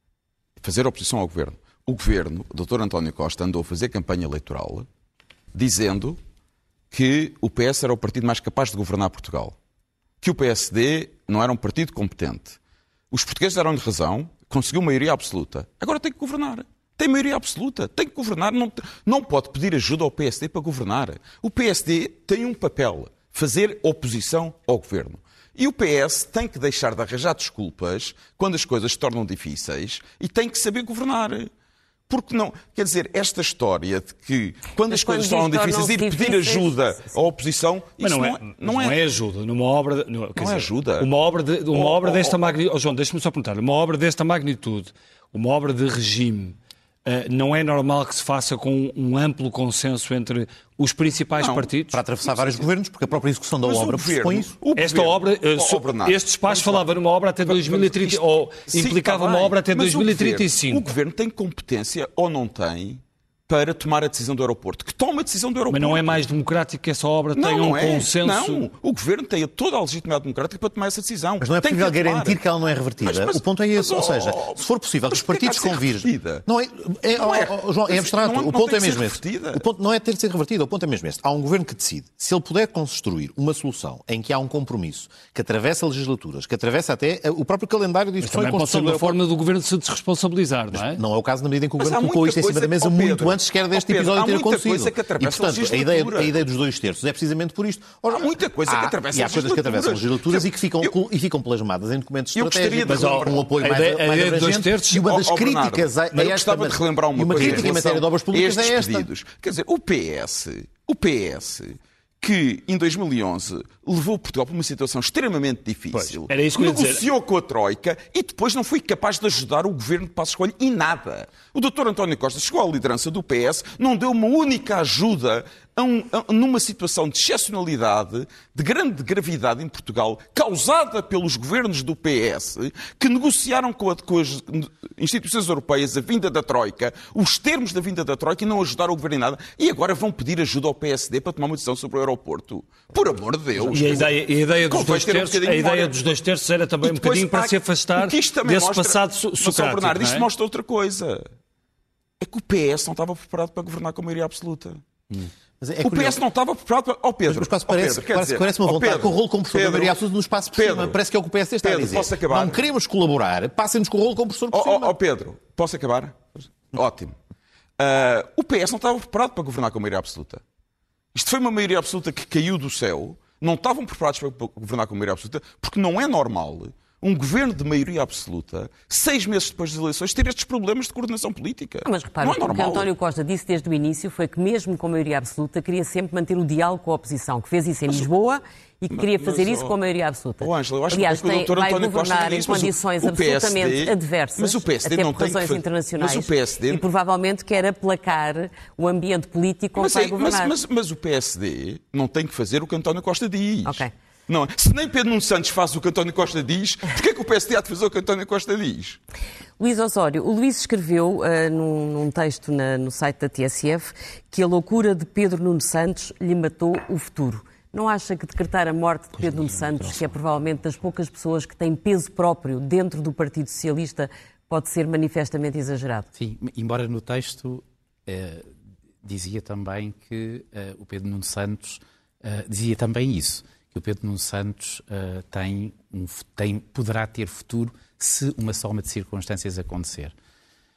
Fazer oposição ao governo. O governo, o Dr. António Costa, andou a fazer campanha eleitoral dizendo que o PS era o partido mais capaz de governar Portugal. Que o PSD não era um partido competente. Os portugueses deram-lhe razão, conseguiu maioria absoluta. Agora tem que governar. Tem maioria absoluta, tem que governar, não, não pode pedir ajuda ao PSD para governar. O PSD tem um papel, fazer oposição ao governo. E o PS tem que deixar de arranjar desculpas quando as coisas se tornam difíceis e tem que saber governar. Porque não, quer dizer, esta história de que quando Mas as coisas diz difíceis ir pedir ajuda à oposição, Mas isso não, não, é, é, não, é... ajuda. Numa obra, no, quer Não é ajuda. Uma obra, de, uma Oh, obra oh, desta oh, magnitude. Oh, João, deixa-me só perguntar. Uma obra desta magnitude, uma obra de regime, não é normal que se faça com um amplo consenso entre os principais Não, partidos? Para atravessar vários governos, porque a própria execução da Mas o obra governo- pressupõe isso. o Esta governo- obra, eh, Bernardo, este despacho lá. falava numa obra até Vamos- 2030, isto- ou Sim, implicava uma obra até mas o 2035. Governo, o governo tem competência ou não tem para tomar a decisão do aeroporto. Que toma a decisão do aeroporto. Mas não é mais democrático que essa obra tenha não um é. consenso? Não, o governo tem toda a legitimidade democrática para tomar essa decisão. Mas não é Tem possível que garantir que ela não é revertida. Mas- mas- o ponto é esse. mas, Ou seja, oh, se for possível que mas os partidos de ser convirjam. revertida? Não é, é, Não é. oh, oh, João, é Mas abstrato. não- o não ponto é mesmo esse. O ponto não é ter de ser revertida, o ponto é mesmo esse. Há um governo que decide. Se ele puder construir uma solução em que há um compromisso que atravessa legislaturas, que atravessa até o próprio calendário de Mas discussão e também pode ser uma forma do governo se desresponsabilizar, não é? Não é o caso na medida em que o Mas governo colocou isto em cima da mesa muito antes sequer deste oh, Pedro, episódio há ter muita acontecido. coisa que e, portanto, a ideia, a ideia dos dois terços é precisamente por isto. Ora, Há muita coisa que atravessa E há coisas que atravessam legislaturas. e que ficam, Eu- e ficam plasmadas em documentos Eu gostaria de estratégicos, relembrar- um apoio mais, ideia- a mais ideia de dois abrangente. terços- E uma das Oh, oh, Bernardo, críticas a, mas esta... de relembrar uma uma coisa. crítica em matéria de obras públicas é esta. pedidos. Quer dizer, o PS, o PS que em 2011 levou Portugal para uma situação extremamente difícil, Pois, era isso que eu ia dizer. negociou com a Troika e depois não foi capaz de ajudar o governo de Passos Coelho em nada. O Dr. António Costa chegou à liderança do PS, não deu uma única ajuda a um- a- numa situação de excepcionalidade, de grande gravidade em Portugal, causada pelos governos do PS, que negociaram com, a- com as instituições europeias a vinda da Troika, os termos da vinda da Troika e não ajudaram o governo em nada, e agora vão pedir ajuda ao PSD para tomar uma decisão sobre o aeroporto. Por amor de Deus! E a ideia, e a ideia dos dois ter um terços, bocadinho a de ideia dos dois terços era também um bocadinho para há- se afastar desse mostra- passado socrático. Bernardo, não isto é? mostra outra coisa. É que o PS não estava preparado para governar com a maioria absoluta. Mas é o. PS não estava preparado para... Ó Pedro, Mas ó parece, Pedro, parece, dizer, parece uma vontade Pedro, com o rolo compressor da Pedro, maioria absoluta no espaço por Pedro, cima. Parece que é o que o PSD está Pedro, a dizer. posso acabar? Não queremos colaborar, passem-nos com o rolo compressor por Ó cima. ó, ó, Pedro, posso acabar? Ótimo. Ah, o PS não estava preparado para governar com a maioria absoluta. Isto foi uma maioria absoluta que caiu do céu. Não estavam preparados para governar com a maioria absoluta, porque não é normal um governo de maioria absoluta, seis meses depois das eleições, ter estes problemas de coordenação política. Mas repare, não é o que normal. António Costa disse desde o início foi que, mesmo com maioria absoluta, queria sempre manter o diálogo com a oposição, que fez isso em Lisboa e que queria fazer mas, isso oh, com a maioria absoluta. Oh, Ângela, eu acho Aliás, que o tem, vai António Costa governar em mas o- condições o absolutamente PSD adversas, mas o PSD até não por tem que razões internacionais, mas o PSD e provavelmente quer aplacar o ambiente político Mas, vai é- mas, governar. mas- mas o PSD não tem que fazer o que António Costa diz. Ok. Não, é? se nem Pedro Nuno Santos faz o que António Costa diz, porquê é que o PSD há de fazer o que António Costa diz? Luís Osório, o Luís escreveu ah, num, num texto na- no site da TSF que a loucura de Pedro Nuno Santos lhe matou o futuro. Não acha que decretar a morte de Pedro Nuno Santos, que é provavelmente das poucas pessoas que têm peso próprio dentro do Partido Socialista, pode ser manifestamente exagerado? Sim, embora no texto eh, dizia também que eh, o Pedro Nuno Santos eh, dizia também isso, que o Pedro Nuno Santos eh, tem um, tem, poderá ter futuro se uma soma de circunstâncias acontecer.